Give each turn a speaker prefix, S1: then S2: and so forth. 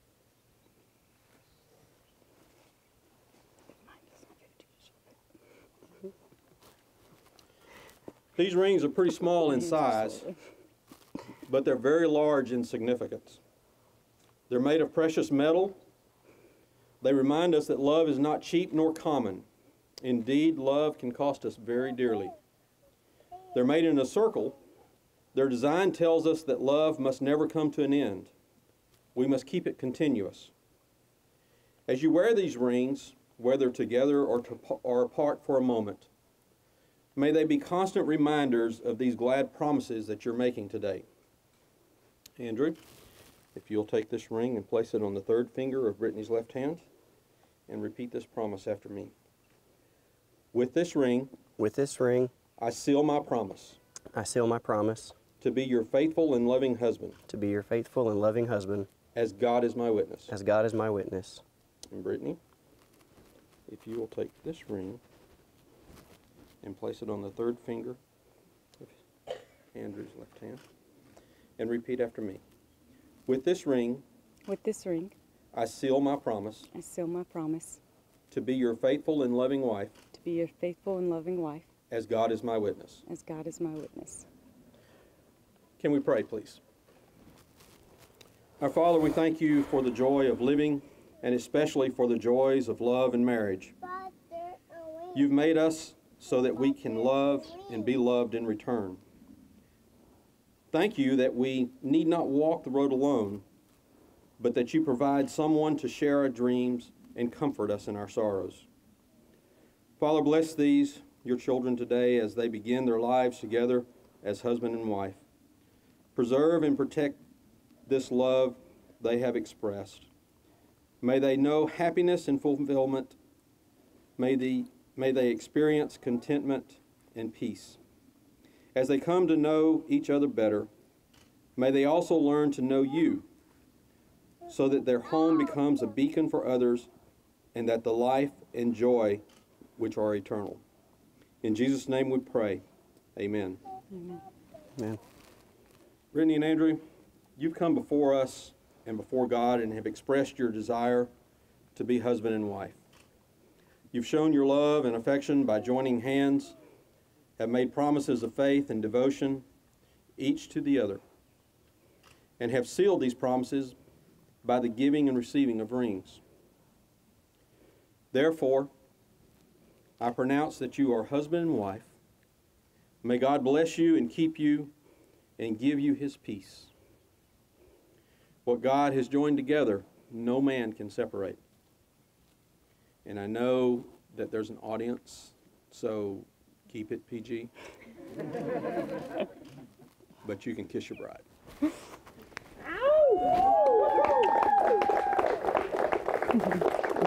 S1: These rings are pretty small in size, but they're very large in significance. They're made of precious metal. They remind us that love is not cheap nor common. Indeed, love can cost us very dearly. They're made in a circle. Their design tells us that love must never come to an end. We must keep it continuous. As you wear these rings, whether together or, to, or apart for a moment, may they be constant reminders of these glad promises that you're making today. Andrew, if you'll take this ring and place it on the third finger of Brittany's left hand and repeat this promise after me. With this ring,
S2: With this ring,
S1: I seal my promise
S2: I seal my promise
S1: to be your faithful and loving husband,
S2: to be your faithful and loving husband,
S1: as God is my witness.
S2: as God is my witness.
S1: And Brittany, if you will take this ring and place it on the third finger of Andrew's left hand and repeat after me. With this ring,
S3: With this ring,
S1: I seal my promise
S3: I seal my promise
S1: to be your faithful and loving wife,
S3: to be your faithful and loving wife,
S1: as God is my witness.
S3: as God is my witness.
S1: Can we pray, please? Our Father, we thank you for the joy of living and especially for the joys of love and marriage. You've made us so that we can love and be loved in return. Thank you that we need not walk the road alone, but that you provide someone to share our dreams and comfort us in our sorrows. Father, bless these, your children, today as they begin their lives together as husband and wife. Preserve and protect this love they have expressed. May they know happiness and fulfillment. May, the, may they experience contentment and peace. As they come to know each other better, may they also learn to know you so that their home becomes a beacon for others and that the life and joy which are eternal. In Jesus' name we pray. Amen.
S2: Amen.
S1: Brittany and Andrew, you've come before us and before God and have expressed your desire to be husband and wife. You've shown your love and affection by joining hands, have made promises of faith and devotion, each to the other, and have sealed these promises by the giving and receiving of rings. Therefore, I pronounce that you are husband and wife. May God bless you and keep you and give you his peace. What God has joined together, no man can separate. And I know that there's an audience, so keep it PG. but you can kiss your bride. Let